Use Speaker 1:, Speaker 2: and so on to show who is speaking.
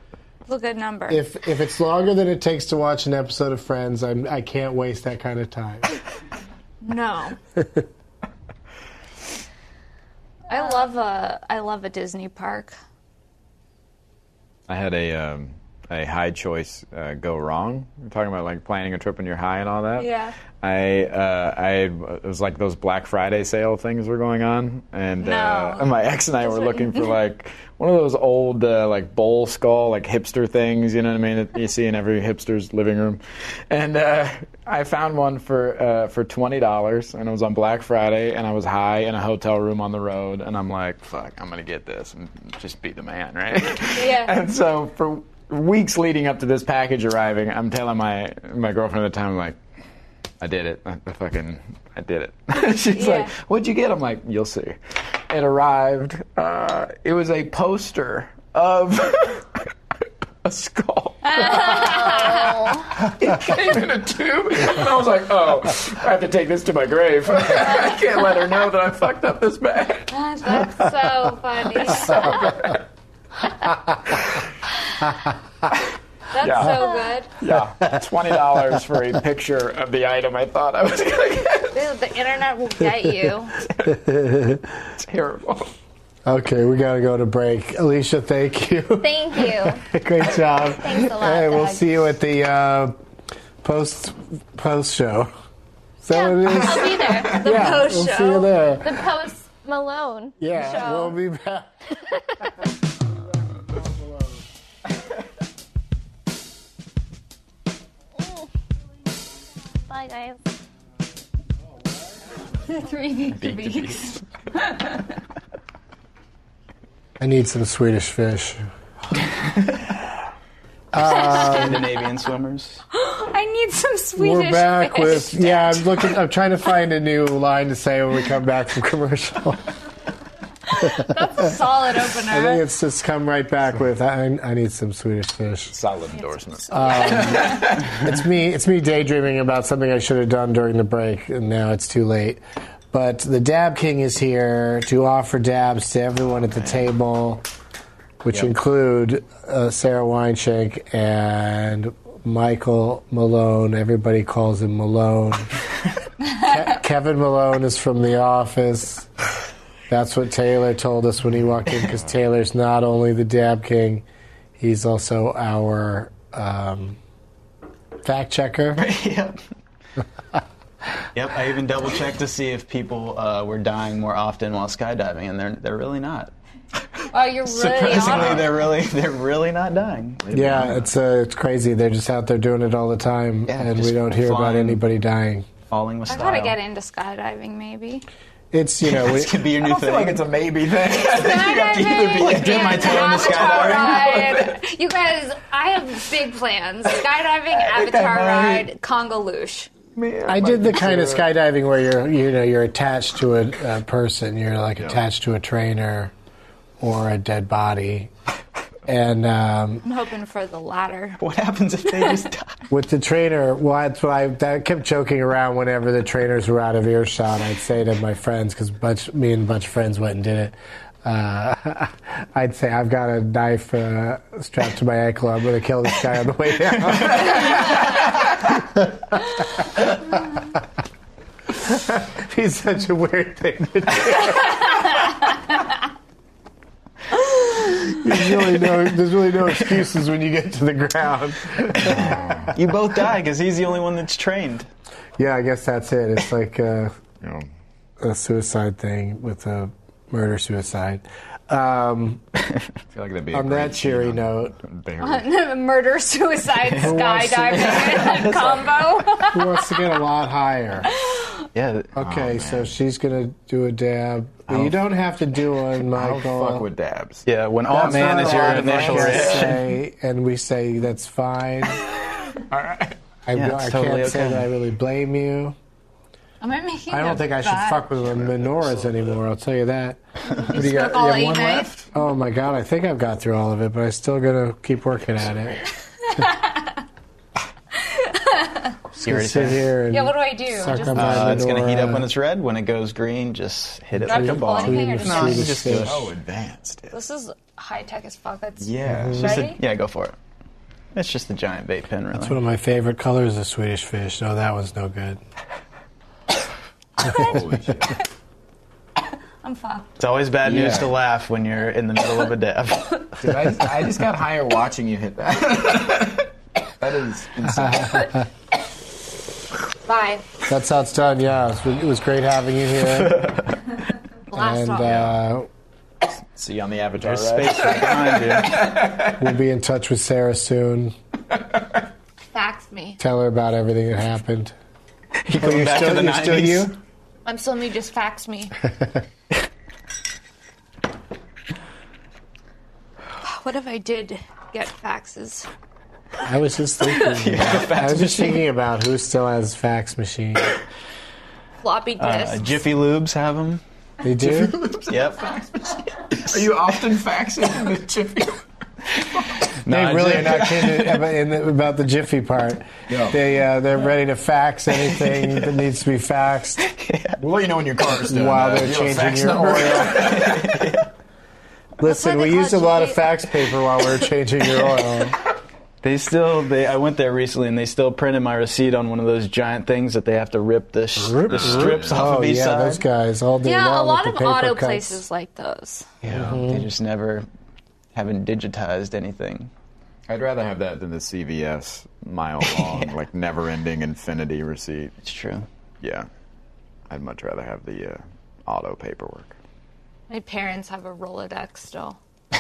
Speaker 1: a good number.
Speaker 2: if if it's longer than it takes to watch an episode of Friends, I'm I can't waste that kind of time.
Speaker 1: no. I love a I love a Disney park.
Speaker 3: I had a um, a high choice uh, go wrong. We're talking about like planning a trip when you're high and all that.
Speaker 1: Yeah.
Speaker 3: I uh, I it was like those Black Friday sale things were going on, and, uh,
Speaker 1: No.
Speaker 3: and my ex and I were looking for like one of those old uh, like bowl skull like hipster things. You know what I mean? That you see in every hipster's living room, and uh, I found one for uh, for twenty dollars, and it was on Black Friday, and I was high in a hotel room on the road, and I'm like, fuck, I'm gonna get this and just be the man, right?
Speaker 1: Yeah.
Speaker 3: And so for weeks leading up to this package arriving, I'm telling my my girlfriend at the time, like, I did it. I, I fucking, I did it. She's like, what'd you get? I'm like, you'll see. It arrived. Uh, it was a poster of a skull. it came in a tube. And I was like, oh, I have to take this to my grave. I can't let her know that I fucked up this bad.
Speaker 1: That's so funny. That's
Speaker 3: Yeah.
Speaker 1: so good.
Speaker 3: Yeah, twenty dollars for a picture of the item I thought I was gonna get.
Speaker 1: Dude, the internet will get you.
Speaker 3: Terrible.
Speaker 2: Okay, we got to go to break. Alicia, thank you.
Speaker 4: Thank you.
Speaker 2: Great job.
Speaker 4: Thanks a lot,
Speaker 2: Hey, we'll
Speaker 4: Doug.
Speaker 2: see you at the uh, post post show. Is that what it is?
Speaker 4: I'll be there. The
Speaker 2: Yeah,
Speaker 4: post
Speaker 2: we'll
Speaker 4: show.
Speaker 2: see you there.
Speaker 4: The post Malone.
Speaker 2: Yeah,
Speaker 4: show.
Speaker 2: we'll be back.
Speaker 4: Bye, guys.
Speaker 2: I need some Swedish fish.
Speaker 3: Scandinavian swimmers.
Speaker 1: I need some Swedish.
Speaker 2: We're back
Speaker 1: fish.
Speaker 2: with yeah. I'm looking. I'm trying to find a new line to say when we come back from commercial.
Speaker 1: solid
Speaker 2: I think
Speaker 1: opener.
Speaker 2: it's just come right back with I, I need some Swedish fish.
Speaker 3: Solid endorsement.
Speaker 2: It's me. It's me daydreaming about something I should have done during the break, and now it's too late. But the Dab King is here to offer dabs to everyone at the table, which include uh, Sarah Wineshank and Michael Malone. Everybody calls him Malone. Ke- Kevin Malone is from The Office. That's what Taylor told us when he walked in, because Taylor's not only the Dab King, he's also our um, fact checker.
Speaker 5: yep. yep. I even double checked to see if people uh, were dying more often while skydiving, and they're they're really not.
Speaker 1: Oh, you're really on
Speaker 5: Surprisingly,
Speaker 1: it.
Speaker 5: they're really they're really not dying.
Speaker 2: Yeah, it's uh, it's crazy. They're just out there doing it all the time,
Speaker 5: Yeah,
Speaker 2: and we
Speaker 5: just
Speaker 2: don't hear about
Speaker 5: flying.
Speaker 2: anybody dying.
Speaker 5: Falling with
Speaker 1: I
Speaker 5: style.
Speaker 1: gotta get into skydiving, maybe.
Speaker 2: It's you know, we,
Speaker 5: This could be your new
Speaker 3: I feel
Speaker 5: thing.
Speaker 3: like it's a maybe thing. I think you have to either be
Speaker 5: Like, dip my toe in the
Speaker 1: Avatar
Speaker 5: skydiving.
Speaker 1: ride. You guys, I have big plans. Skydiving,
Speaker 3: think I
Speaker 1: avatar
Speaker 3: might.
Speaker 1: ride, Congoloosh.
Speaker 2: I did the kind of skydiving where you're you know you're attached to a, a person, you're like attached to a trainer or a dead body, and um,
Speaker 1: I'm hoping for the latter.
Speaker 5: What happens if they just die?
Speaker 2: with the trainer, well, that's why I, that kept joking around whenever the trainers were out of earshot. I'd say to my friends because bunch me and a bunch of friends went and did it. Uh, I'd say I've got a knife uh, strapped to my ankle. I'm going to kill this guy on the way down. He's such a weird thing to do. There's really, no, there's really no excuses when you get to the ground.
Speaker 5: You both die because he's the only one that's trained.
Speaker 2: Yeah, I guess that's it. It's like a, a suicide thing with a murder suicide. Um,
Speaker 3: I feel like that'd be
Speaker 2: on that cheery note,
Speaker 1: Murder, suicide,
Speaker 2: wants to-
Speaker 1: skydiving combo.
Speaker 2: who wants to get a lot higher?
Speaker 5: Oh, Yeah. th-
Speaker 2: Okay,
Speaker 3: Oh, man.
Speaker 2: so she's gonna do a dab.
Speaker 3: don't-
Speaker 2: you don't have to do one,
Speaker 3: I don't
Speaker 2: Michael.
Speaker 3: fuck with dabs.
Speaker 5: Yeah. When all
Speaker 2: That's
Speaker 5: man
Speaker 2: not
Speaker 5: is
Speaker 2: a
Speaker 5: your
Speaker 2: lot of
Speaker 5: initial
Speaker 2: us
Speaker 5: reaction.
Speaker 2: Say, and we say that's fine. I,
Speaker 5: Yeah,
Speaker 2: don't-
Speaker 5: it's
Speaker 2: I
Speaker 5: totally
Speaker 2: can't say
Speaker 5: okay.
Speaker 2: that I really blame you.
Speaker 1: Am I making
Speaker 2: I don't
Speaker 1: a
Speaker 2: think I should
Speaker 1: bad-
Speaker 2: fuck with the menorahs anymore. I'll tell you that. What do you got?
Speaker 1: all
Speaker 2: You have
Speaker 1: eight
Speaker 2: one
Speaker 1: nights?
Speaker 2: left? Oh my god! I think I've got through all of it, but I'm still gonna keep working at it.
Speaker 5: You already
Speaker 2: Sit
Speaker 5: said-
Speaker 2: here and
Speaker 1: Yeah, what do I do?
Speaker 2: suck
Speaker 1: Just
Speaker 2: on my
Speaker 5: Uh, it's going to heat up
Speaker 2: menorah.
Speaker 5: when it's red. When it goes green, just hit it
Speaker 1: Grab
Speaker 5: like a
Speaker 1: the
Speaker 5: ball.
Speaker 1: ball.
Speaker 2: Between
Speaker 1: or
Speaker 2: the
Speaker 1: just- No,
Speaker 5: you
Speaker 2: Swedish
Speaker 5: just do it.
Speaker 2: fish.
Speaker 3: Oh, advanced.
Speaker 1: This is high tech as fuck. That's
Speaker 5: Yeah. it's just a-
Speaker 1: Ready?
Speaker 5: yeah. Go for it. It's just a giant vape pen, really.
Speaker 2: It's one of my favorite colors of Swedish fish. No, that one's no good.
Speaker 3: Holy shit.
Speaker 1: I'm fucked.
Speaker 5: It's always bad news
Speaker 3: Yeah.
Speaker 5: to laugh when you're in the middle of a dab.
Speaker 3: Dude, I, I just got higher watching you hit that. that is insane.
Speaker 1: Bye.
Speaker 2: That's how it's done. Yeah, it was, it was great having you here.
Speaker 1: Blast
Speaker 2: and uh,
Speaker 1: off.
Speaker 3: See you on the Avatar.
Speaker 5: There's
Speaker 3: ride.
Speaker 5: space right behind you.
Speaker 2: we'll be in touch with Sarah soon.
Speaker 1: Fax me.
Speaker 2: Tell her about everything that happened.
Speaker 5: You going
Speaker 2: you're
Speaker 5: back
Speaker 2: still-
Speaker 5: to the
Speaker 2: you're
Speaker 5: 90s?
Speaker 2: still you?
Speaker 1: I'm still me. Just fax me. what if I did get faxes?
Speaker 2: I was just thinking. I was just thinking about who still has fax machine.
Speaker 1: Floppy disk.
Speaker 5: Uh, Jiffy Lubes have them.
Speaker 2: They do.
Speaker 5: Yep.
Speaker 3: Are you often faxing the Jiffy?
Speaker 2: They
Speaker 5: Nah,
Speaker 2: really
Speaker 5: Jiffy-
Speaker 2: are not kidding about, in the, about the Jiffy part.
Speaker 3: No.
Speaker 2: They uh, they're ready to fax anything that needs to be faxed
Speaker 3: We'll let you know when your car is done.
Speaker 2: while
Speaker 3: Uh,
Speaker 2: they're
Speaker 3: you have a
Speaker 2: changing
Speaker 3: fax
Speaker 2: your
Speaker 3: number?
Speaker 2: oil. Listen,
Speaker 1: why
Speaker 2: we
Speaker 1: they
Speaker 2: used a
Speaker 1: call it
Speaker 2: lot of
Speaker 1: Jiffy-
Speaker 2: fax paper while we were changing your oil.
Speaker 5: They still. They. I went there recently, and they still printed my receipt on one of those giant things that they have to rip the, sh- the strips off
Speaker 2: Oh
Speaker 5: of each
Speaker 2: yeah,
Speaker 5: side.
Speaker 2: those guys all day
Speaker 1: yeah, a
Speaker 2: long
Speaker 1: lot of
Speaker 2: with the paper
Speaker 1: auto
Speaker 2: cuts.
Speaker 1: places like those.
Speaker 5: Yeah, they just never haven't digitized anything.
Speaker 3: I'd rather have that than the CVS mile long, like never ending infinity receipt.
Speaker 5: It's true.
Speaker 3: Yeah. I'd much rather have the uh, auto paperwork.
Speaker 1: My parents have a Rolodex still.